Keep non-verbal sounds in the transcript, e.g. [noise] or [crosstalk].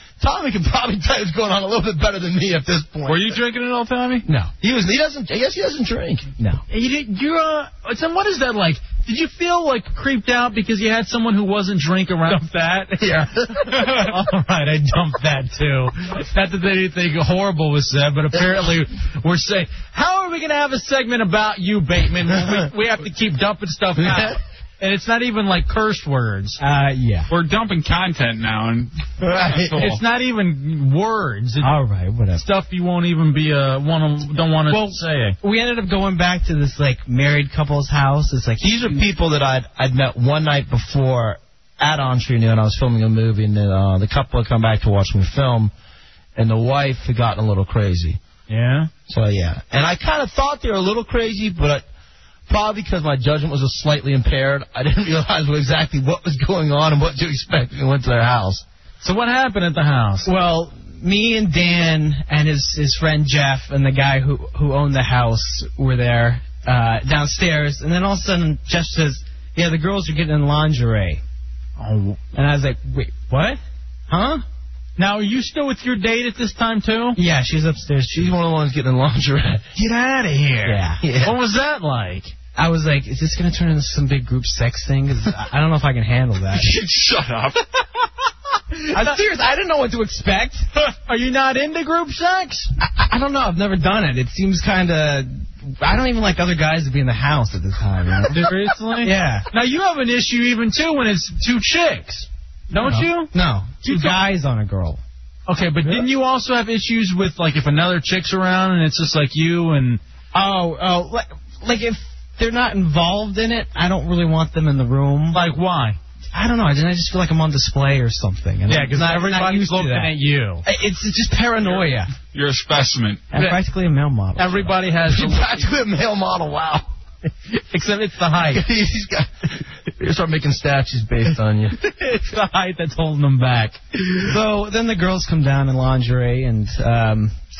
Tommy can probably tell you what's going on a little bit better than me at this point. Were you drinking it all, Tommy? No. He was. He doesn't. I guess he doesn't drink. No. You did, you're, uh, so what is that like? Did you feel like creeped out because you had someone who wasn't drink around? that? [laughs] Yeah. [laughs] All right, I dumped that too. Not that anything horrible was said, but apparently we're saying, how are we going to have a segment about you, Bateman? when We, we have to keep dumping stuff [laughs] out. And it's not even like cursed words. Uh, yeah. We're dumping content now, and that's all. It's not even words. It's All right, whatever. Stuff you won't even be uh want to don't want to Well, say. we ended up going back to this like married couple's house. It's like These are people that I'd I'd met one night before at Entrepreneur, and I was filming a movie, and then, uh, the couple had come back to watch me film, and the wife had gotten a little crazy. Yeah. So yeah, and I kind of thought they were a little crazy, but probably because my judgment was just slightly impaired, I [laughs] didn't realize what exactly what was going on and what to expect when I went to their house. So what happened at the house? Well, me and Dan and his his friend Jeff and the guy who who owned the house were there uh, downstairs, and then all of a sudden Jeff says, "Yeah, the girls are getting in lingerie." Oh. And I was like, "Wait, what? Huh?" Now, are you still with your date at this time too? Yeah, she's upstairs. She's one of the ones getting in lingerie. Get out of here. Yeah. What was that like? I was like, is this going to turn into some big group sex thing? 'Cause I I don't know if I can handle [laughs] that. Shut up. I'm serious. I didn't know what to expect. [laughs] Are you not into group sex? I, I don't know. I've never done it. It seems kind of. I don't even like other guys to be in the house at the time. You know? Seriously? Yeah. Now you have an issue even too when it's two chicks, don't No. you? No. Two guys on a girl. Okay, but didn't you also have issues with like if another chick's around and it's just like you and Oh, oh, like, like if they're not involved in it, I don't really want them in the room. Like why? I don't know. Didn't I just feel like I'm on display or something? And Yeah, I'm 'cause not- not everybody's used to looking that. at you. I- It's, it's just paranoia. You're a specimen. I'm practically a male model. [laughs] Everybody has practically a male model. Wow. [laughs] Except it's [laughs] the height. He's got. You start making statues based on [laughs] you. it's the height that's holding them back. So then the girls come down in lingerie, and um,